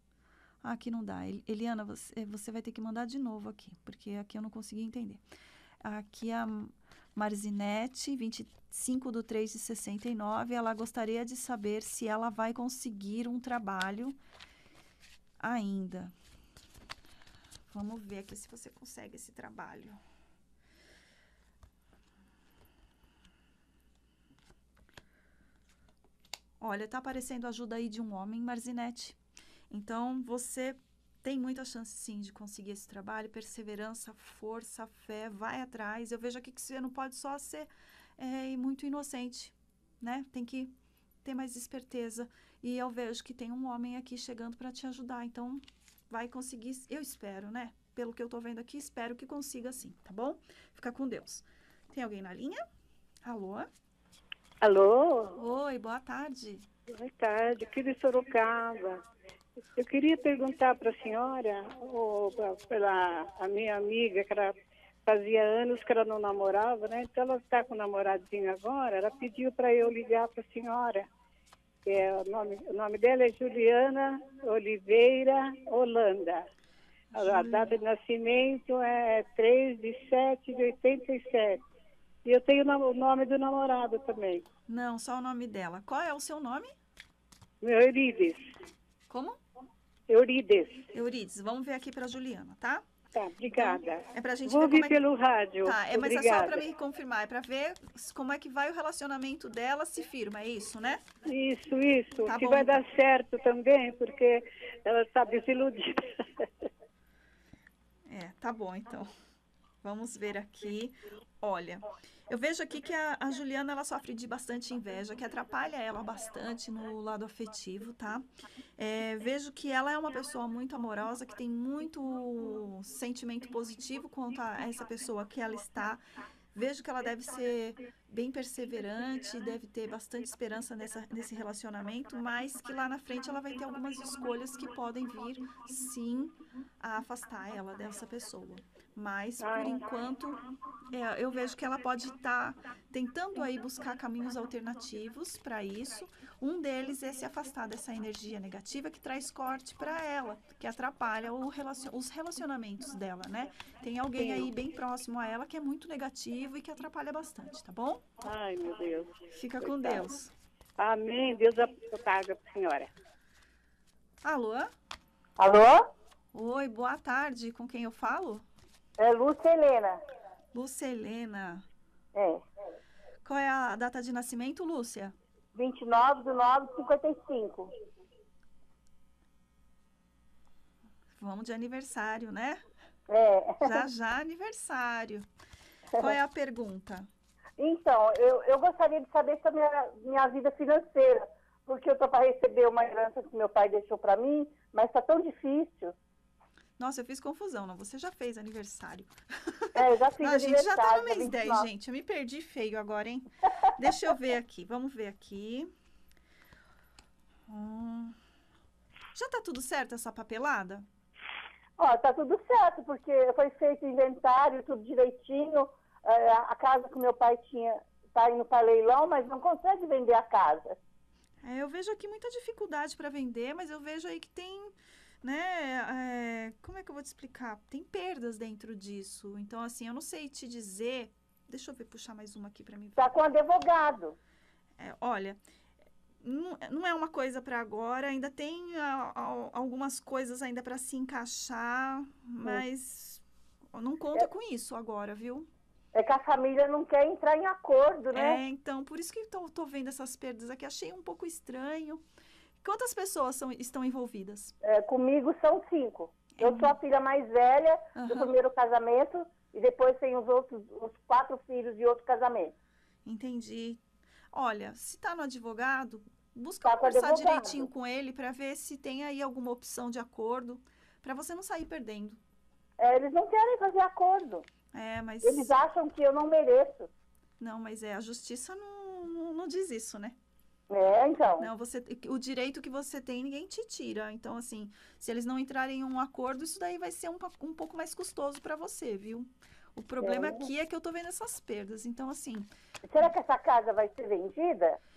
Ah, aqui não dá. El- Eliana, você, você vai ter que mandar de novo aqui, porque aqui eu não consegui entender. Aqui a Marzinete, 25 do 3 de 69, ela gostaria de saber se ela vai conseguir um trabalho ainda. Vamos ver aqui se você consegue esse trabalho. Olha, tá aparecendo ajuda aí de um homem, Marzinete. Então, você tem muita chance, sim, de conseguir esse trabalho. Perseverança, força, fé, vai atrás. Eu vejo aqui que você não pode só ser é, muito inocente, né? Tem que ter mais esperteza. E eu vejo que tem um homem aqui chegando para te ajudar. Então, vai conseguir, eu espero, né? Pelo que eu tô vendo aqui, espero que consiga sim, tá bom? Fica com Deus. Tem alguém na linha? Alô? Alô, Oi, boa tarde. boa tarde, aqui de Sorocaba. Eu queria perguntar para a senhora, ou pra- pela a minha amiga, que ela fazia anos que ela não namorava, né? Então ela está com o namoradinho agora, ela pediu para eu ligar para a senhora. É, o, nome, o nome dela é Juliana Oliveira Holanda. A, a data de nascimento é 3 de 7 de 87. E eu tenho o nome do namorado também, Não, só o nome dela. Qual é o seu nome? Eurides. Como? Eurides. Eurides. Vamos ver aqui para Juliana, tá? Tá, obrigada. É pra gente Vou ver ouvir é que... pelo rádio. Tá, é, mas é só Obrigada. para me confirmar, é para ver como é que vai o relacionamento dela, se firma, é isso, né? Isso, isso. Tá que bom, vai então. dar certo também, porque ela está desiludida. É, tá bom, então. Vamos ver aqui. Olha, eu vejo aqui que a, a Juliana ela sofre de bastante inveja, que atrapalha ela bastante no lado afetivo, tá? É, vejo que ela é uma pessoa muito amorosa, que tem muito sentimento positivo quanto a essa pessoa que ela está. Vejo que ela deve ser bem perseverante, deve ter bastante esperança nessa, nesse relacionamento, mas que lá na frente ela vai ter algumas escolhas que podem vir, sim, a afastar ela dessa pessoa. Mas, por enquanto, é, eu vejo que ela pode estar tentando aí buscar caminhos alternativos para isso. Um deles é se afastar dessa energia negativa que traz corte para ela, que atrapalha o relacion- os relacionamentos dela, né? Tem alguém aí bem próximo a ela que é muito negativo e que atrapalha bastante, tá bom? Ai, meu Deus. Fica com Coitada. Deus. Amém. Deus para a senhora. Alô? Alô? Oi, boa tarde. Com quem eu falo? É Lúcia Helena. Lúcia Helena. É. Qual é a data de nascimento, Lúcia? 29 de 9 de 55. Vamos de aniversário, né? É. Já já aniversário. Qual é a pergunta? Então, eu, eu gostaria de saber sobre a minha, minha vida financeira. Porque eu tô para receber uma herança que meu pai deixou para mim, mas está tão difícil. Nossa, eu fiz confusão, não? Você já fez aniversário. É, eu já fiz Não, a gente já tá no mês 10, 29. gente. Eu me perdi feio agora, hein? Deixa eu ver aqui. Vamos ver aqui. Hum. Já tá tudo certo essa papelada? Ó, tá tudo certo, porque foi feito o inventário, tudo direitinho. É, a casa que meu pai tinha tá indo para leilão, mas não consegue vender a casa. É, eu vejo aqui muita dificuldade para vender, mas eu vejo aí que tem, né? é, como é que eu vou te explicar? Tem perdas dentro disso. Então, assim, eu não sei te dizer. Deixa eu ver, puxar mais uma aqui para mim. Tá com advogado. É, olha, não, não é uma coisa para agora, ainda tem a- a- algumas coisas ainda para se encaixar, mas não conta com isso agora, viu? É que a família não quer entrar em acordo, né? É, então, por isso que tô, tô vendo essas perdas aqui, achei um pouco estranho. Quantas pessoas são, estão envolvidas? É, comigo são cinco. Eu sou a filha mais velha do Aham. primeiro casamento e depois tem os outros, os quatro filhos de outro casamento. Entendi. Olha, se tá no advogado, busca Tá conversar direitinho com ele para ver se tem aí alguma opção de acordo, para você não sair perdendo. É, eles não querem fazer acordo. É, mas Eles acham que eu não mereço. não, mas é a justiça não, não, não diz isso, né? É, então. Não, você o direito que você tem ninguém te tira. Então, assim, se eles não entrarem em um acordo, isso daí vai ser um, um pouco mais custoso para você, viu? O problema É. aqui é que eu tô vendo essas perdas. Então, assim, Será que essa casa vai ser vendida?